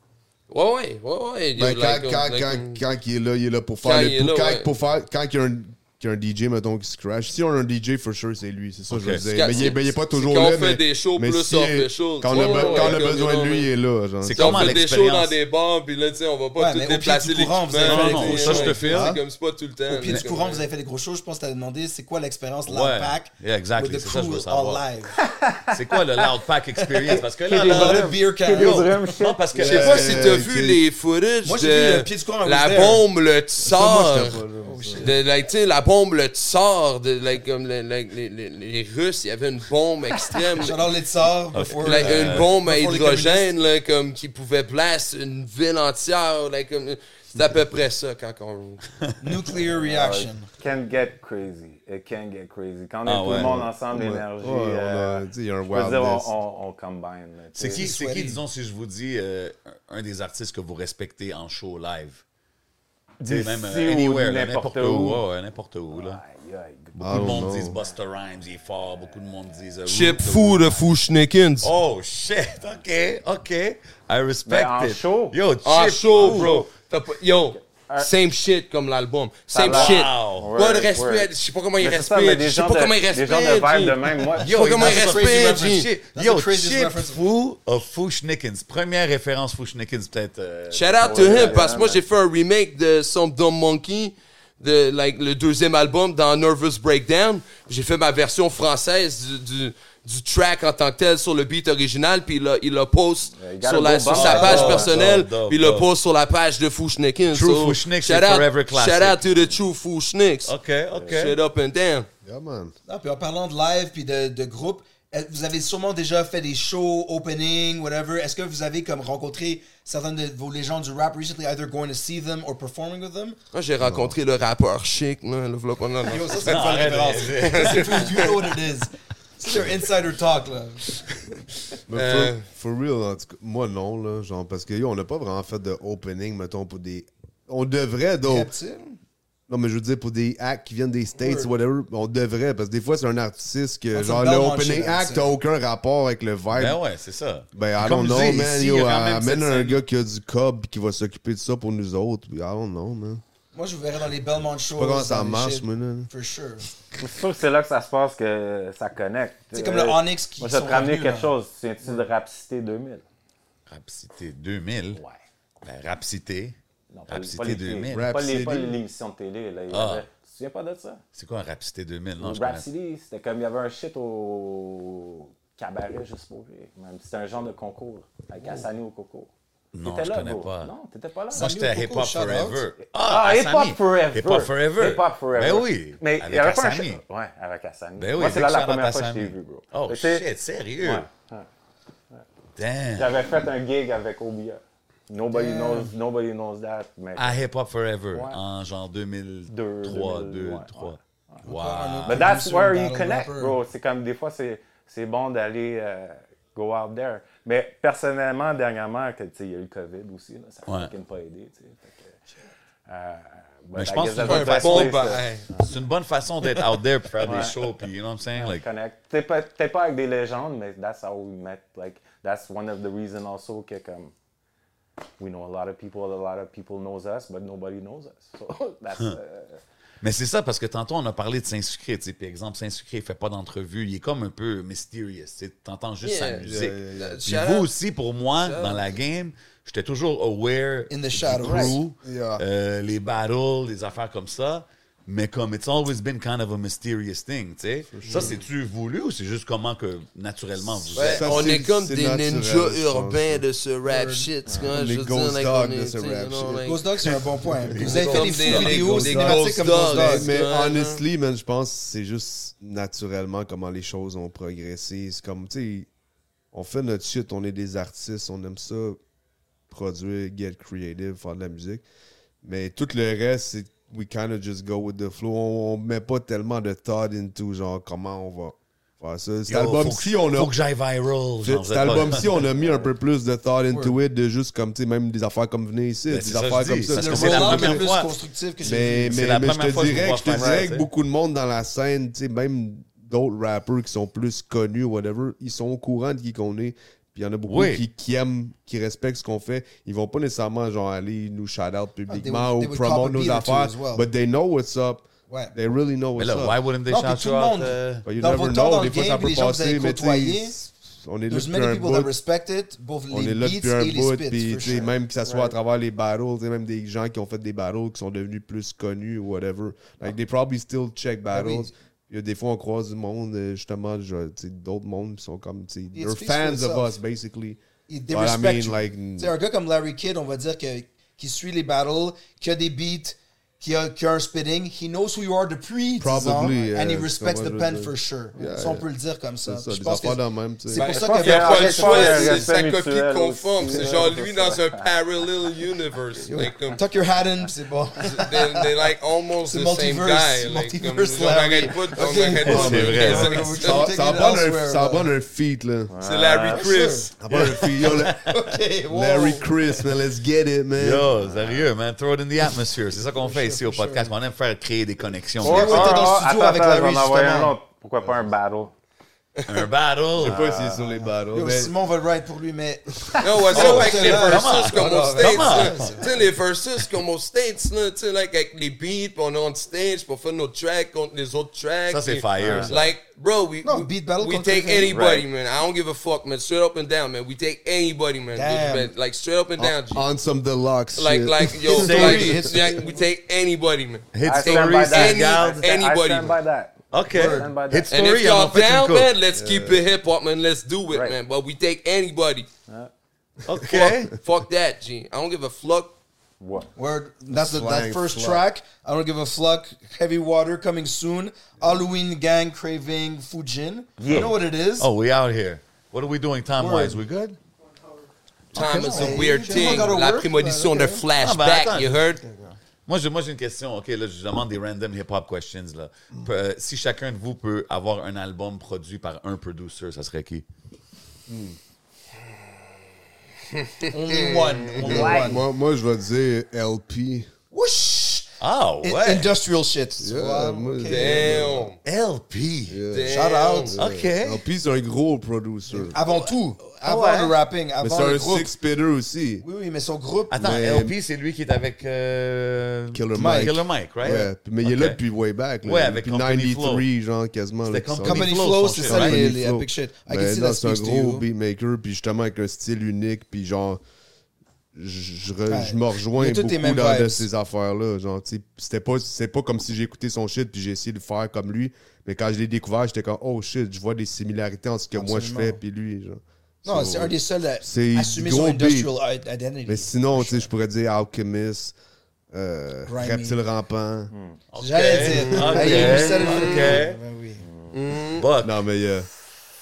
Ouais, ouais, ouais, ouais. yo, Ben, quand, like, quand, like, quand, um, quand il est là, il est là pour Quand faire. le- il est pour, là, quand, ouais. pour faire quand il y a un, qu'il y a un DJ, mettons, qui se crash. Si on a un DJ, for sure, c'est lui. C'est ça que Ok. je veux dire. Mais il est, c'est- ben, il est pas c'est toujours quand on là. fait mais- des shows mais plus si- off the show, Quand on ouais, a, ouais, quand on a ouais, besoin de ouais. lui, il est là. genre. C'est Si on comment fait des shows dans l'expérience? des bars, puis là, tu sais, on va Ouais, pas mais au tout pied déplacer du les courant, vous avez équipements, fait- tu sais, ça, je te ouais, file. C'est comme c'est pas tout le temps. Au pied là, du courant, vous avez fait des gros shows. Je pense que tu as demandé c'est quoi l'expérience Loud Pack Yeah, exactly, with the c'est ça que je crew veux savoir. all live. C'est quoi le Loud Pack Experience? Parce que là, Le là, vrai beer can. yo, non, parce que Je sais pas si t'as Euh, vu ok. les footage Moi, j'ai vu de le pied du coin, la Who's There. bombe, le Moi, tsar. j'étais pas là. De, like, tu sais, la bombe, le tsar. De, like, comme le- like, les, les- les Russes, il y avait une bombe extrême. J'adore les tsars. before, Like, euh, une bombe à before les hydrogène là, comme, qui pouvait blast une ville entière. Like, comme- c'est à peu près ça quand on... Nuclear reaction. It can get crazy. It can get crazy. Quand on est Ah tout ouais. le monde ensemble, l'énergie. Ouais, on a- euh, tu sais, il y a un je veux dire, wildness. on, on, on combine. là, tu c'est sais. qui, c'est qui, sweaty. disons, si je vous dis euh, un des artistes que vous respectez en show live? Tu sais, D'ici même euh, ou anywhere, là, n'importe n'importe où. où. ouais, ouais, n'importe où, là. Aïe, aïe. I Beaucoup de don't monde know. disent Buster Rhymes, il est fort. Beaucoup de monde disent... euh, Chip Root the fou de Fouchnikins. Oh shit, ok, ok. I respect Ben, en it. show. Yo, Ah, chip show, cool. bro. T'as pas- Yo, same shit comme l'album. Same va. shit. Wow. Pas Word, de respect. word. Je sais pas comment il Mais c'est ça, mais respecte. des Je sais gens pas de- comment il Des respecte. gens de vibe de même. Moi, Yo, Pas comment that's il a respecte, crazy reference. G. Shit. That's Yo, the craziest chip reference. fou of Fouchnikins. Première référence Fouchnikins, peut-être. euh, Shout out to Ouais, him ouais, parce que moi ouais. j'ai fait un remake de Some Dumb Monkey, de, like, le deuxième album dans Nervous Breakdown. J'ai fait ma version française du, du, du track en tant que tel sur le beat original, puis il l'a- il le poste il garde sur, le la, beau sur bord. sa page Dope, personnelle, dope, dope, puis il le dope. poste sur la page de Fouchnikins. True Fouchniks, shout c'est out- forever classic. Shout out to the true Fouchniks. Ok, ok. Straight up and down. Yeah, man. Non, puis en parlant de live puis de, de groupe, est- vous avez sûrement déjà fait des shows, opening, whatever. Est-ce que vous avez comme rencontré certaines de vos légendes du rap recently, either going to see them or performing with them? Moi j'ai rencontré le rappeur chic, man, le vlog, non, non. Yo, ça c'est une bonne révélation. Ça, c'est plus- You know what it is. C'est un insider talk là. Mais Euh. for, for real, en tout cas, moi non, là, genre, parce que yo, on n'a pas vraiment fait de opening, mettons, pour des. On devrait Oh. donc. Reptile? Non, mais je veux dire, pour des acts qui viennent des States, whatever, on devrait, parce que des fois, c'est un artiste que, Ah, c'est genre, une le belle opening manchette, act ça. n'a aucun rapport avec le vibe. Ben ouais, c'est ça. Ben, I Comme don't je know, disais, man. ici, il y a yo, quand même amène cette un scène- gars qui a du cob qui va s'occuper de ça pour nous autres. I don't know, man. Moi je vous verrais dans les Belmont shows. Je sais pas comment ça dans les marche, shit. moi, là. For sure. Je trouve que c'est là que ça se passe, que ça connecte. Euh, C'est comme le Onyx qui Moi, je vais sont te ramener revenus, quelque là. chose. Tu viens-tu de Rapcité 2000? Rapcité 2000. Ouais. Ben, Rapcité. Non, pas, les- pas Rapcité les- 2000. Pas les- Rhapsody. pas les émissions de télé. Là, il y Ah. avait- Tu te souviens pas de ça? C'est quoi un Rapcité 2000? Non, je connais- Rhapsody, c'était comme il y avait un shit au cabaret, juste pour rire. Même C'était un genre de concours, avec Hassani au coco. Oh. Non, T'étais je là, connais bro. pas. Non, t'étais pas là. Moi, j'étais à Coco, Hip Hop shout out. Forever. Ah, Hip Assami. Hop Forever. Hip Hop Forever. Hip Hop Forever. Ben oui. Mais il y avec avait pas un Assami. shit- Ouais, avec Hassani. Ben oui, Moi, c'est là la Vincent première fois que je Rattassami. t'ai vu, bro. Oh Tu sais, shit, sérieux? Ouais. Damn. J'avais fait un gig avec Obia. Nobody knows, nobody knows that, mais À Hip Hop Forever, Ouais. en genre 2003, Deux, 2002, 2000, ouais, 3. ouais. Wow. Ah. But that's Producer, where you battle connect, rapper. bro. C'est comme des fois, c'est, c'est bon d'aller euh, go out there. Mais personnellement, dernièrement, que, tu sais, il y a eu le COVID aussi, là, ça Ouais. n'a pas aidé. tu sais. Fait que, euh, but Mais je I pense guess que c'est that's une the best façon- place, euh, C'est une bonne façon d'être out there pour faire des shows, puis you know what I'm saying? Like, connect. T'es pas- Peut-être pas avec des légendes, mais that's how we met. Like, that's one of the reasons also que comme we know a lot of people, a lot of people knows us, but nobody knows us. So that's uh, Mais c'est ça, parce que tantôt, on a parlé de Saint-Sucré. tu sais, Puis, exemple, Saint-Sucré, il fait pas d'entrevue. Il est comme un peu mysterious. Tu entends juste Yeah, sa musique. yeah, yeah. Puis Shout vous out. aussi, pour moi, Shout dans la game, j'étais toujours aware In the du shadows. crew, Yeah. euh, les battles, les affaires comme ça. Mais comme it's always been kind of a mysterious thing, tu sais. Ça, c'est-tu voulu ou c'est juste comment que naturellement vous Ouais, êtes? Ça, on c'est- est comme c'est des naturel, je ninjas pense, urbains ouais. de ce rap shit, tu vois, Les je veux dire, ghost like, dogs on est, de ce tu sais, rap you know, shit. like- Ghost Dog c'est un bon point. Vous avez fait Comme des des- fous des vidéos, Ghost des Dogs. thématiques comme Ghost Ghost Dog. Dogs. Mais hein. Ouais, honestly, man, je pense que c'est juste naturellement comment les choses ont progressé. C'est comme, tu sais, on fait notre shit, on est des artistes, on aime ça, produire, get creative, faire de la musique. Mais tout le reste, c'est we kind of just go with the flow. On, on met pas tellement de thought into, genre, comment on va faire ça. Cet Yo, faut album-ci, que- on a Faut que j'aille viral. Cet- genre, vous cet êtes pas- album-ci, on a mis un peu plus de thought into it, de juste comme, tu sais, même des affaires comme venez ici, Ben, c'est des ça que affaires je comme dis, ça. parce Le que c'est la rollout est première plus fois. constructif que j'ai Mais, vu. mais, la mais je première fois te que je dirais, vois que, je te faire ça, dirais tu que sais. beaucoup de monde dans la scène, tu sais, même d'autres rappers qui sont plus connus, whatever, ils sont au courant de qui qu'on est. Puis il y en a beaucoup Oui. qui, qui aiment, qui respectent ce qu'on fait. Ils vont pas nécessairement genre aller nous shout out would- publiquement ou Ah, they would promote cop a nos beat or two affaires. as well. But they know what's up. Ouais. They really know Mais what's là, up. why wouldn't they Non, shout puis tout you le out? monde- euh, But you Dans never votre temps know. dans Des le fois, game, ça puis peut les gens que vous passer, avez mais tu côtoyés, sais, on est là There's depuis many un people that bout. respect it, both on les est là depuis beats un et les bout, spits. puis for tu sais, sure. même que ça soit à travers les battles, tu sais, même des gens qui ont fait des battles qui sont devenus plus connus ou whatever. Like, they probably still check battles. Ah oui. Il y a des fois, on croise du monde, euh, justement, genre, tu sais, d'autres mondes qui sont comme, tu sais, It they're speaks for fans itself. of us, basically. Ils- they But I respect mean, you. like, Tu sais, un gars comme Larry Kidd, on va dire que, qui suit les battles, qui a des beats, qui a, qui a un spitting, he knows who you are depuis 10 ans, Probably, yeah, and he c'est respects comment the je pen veux dire. for sure. Yeah, si yeah. on peut le dire comme ça. C'est ça, Puis je des pense que affaires de même, tu sais. c'est Ben, pour je ça pense que qu'il y a Verge- pas le choix, Ouais, c'est respect sa copie mutuel conforme. aussi, C'est là, genre c'est lui ça. dans un parallel universe. Like, comme, Tuck your hat in, puis c'est bon. they, they like almost C'est the same multiverse, guy. Like, comme, multiverse, on Larry. n'arrête pas, de- Ok. on n'arrête pas. C'est de- vrai. c'est- Ça Take it ça abonne elsewhere, un- ça là. abonne un feat, là. C'est Ah, Larry Chris. Ça abonne un feat. Yo, la- Ok, wow. Larry Chris, man, let's get it, man. Yo, sérieux, man. Throw it in the atmosphere. C'est ça qu'on fait ici au podcast. On aime faire créer des connexions. Ouais, ouais. dans le Ah, studio attends, avec attends, Larry, j'en ai envoyé justement. un autre. Pourquoi pas un battle? Un battle. Je sais pas si c'est sur les battles. Ah. Yo, mais- Simon va le ride pour lui, mais Non, what's Oh, up avec les là, versus comme Comment? aux States, uh, Comment? là. Tu sais, les versus comme aux States, là. Tu sais, like, avec les beats, puis on est on stage pour faire nos tracks contre les autres tracks. Ça, c'est Et- fire, ça. Like, bro, we, Non, we, beat battle we contre take les- anybody, Right. man. I don't give a fuck, man. Straight up and down, man. We take anybody, man. Damn. On some deluxe Like, Oh, shit. like, yo, Say like, it. it's like, we take anybody, man. Hit I stand story, by that. c'est garde. I Anybody. stand by that. OK. Stand by that. Hit And if story, on y'all fait une down, coupe. man, let's keep it hip hop, man. Let's do it, Right. man. But we take anybody. OK. Fuck, fuck that, G. I don't give a fuck. What? word, that's the, that Slang, first fuck. track. I don't give a fuck. Heavy Water coming soon. Halloween Gang craving Fujin. You know what it is? Oh, we out here. What are we doing time-wise? We good? Time is a Hey, weird you thing. gotta La work, prémonition, but their okay. flashback, attends. you heard? Moi, j'ai moi, j'ai une question. OK, là, je demande des random hip-hop questions. Là. Pe- euh, si chacun de vous peut avoir un album produit par un producer, ça serait qui? Only one. Only one. Moi, moi, je vais dire LP. Whoosh! Ah, In- ouais! Industrial shit. Oh, Yeah, moi, je- Damn. LP! Yeah. Shout out. OK. LP, c'est un gros producer. Avant tout. Avant ouais. le rapping. Mais Avant c'est le un groupe. six-spitter aussi. Oui, oui, mais son groupe. Attends, Mais- LP, c'est lui qui est avec... euh, Killer Mike. Killer Mike, right? Ouais, puis- mais il est là Ok. depuis way back. Là. Ouais, avec depuis Company 93, genre quasiment. C'était là, qui Company sort. Company Flow, Flow, son c'est shit, ça right? les, Company les Flow. epic shit. I Ben, can see non, that c'est un speaks to gros you. beatmaker, puis justement avec un style unique, puis genre, je, je, re- Ouais. je me Il y rejoins a toutes les beaucoup mêmes dans de vibes. ces affaires-là. Genre, tu sais, c'était pas, c'est pas comme si j'ai écouté son shit, puis j'ai essayé de faire comme lui, mais quand je l'ai découvert, j'étais comme, oh shit, je vois des similarités entre ce que moi je Absolument. fais, puis lui. Genre. Non, So- c'est un des seuls à C'est assumer gros son beat. industrial i- identity. Mais sinon, tu sais, je pourrais dire Alchemist, euh, Grimy. Reptile Rampant. Hmm. J'allais dire. Ok. Hey, you said it. Ok. Ben oui. Buck. Non, mais euh,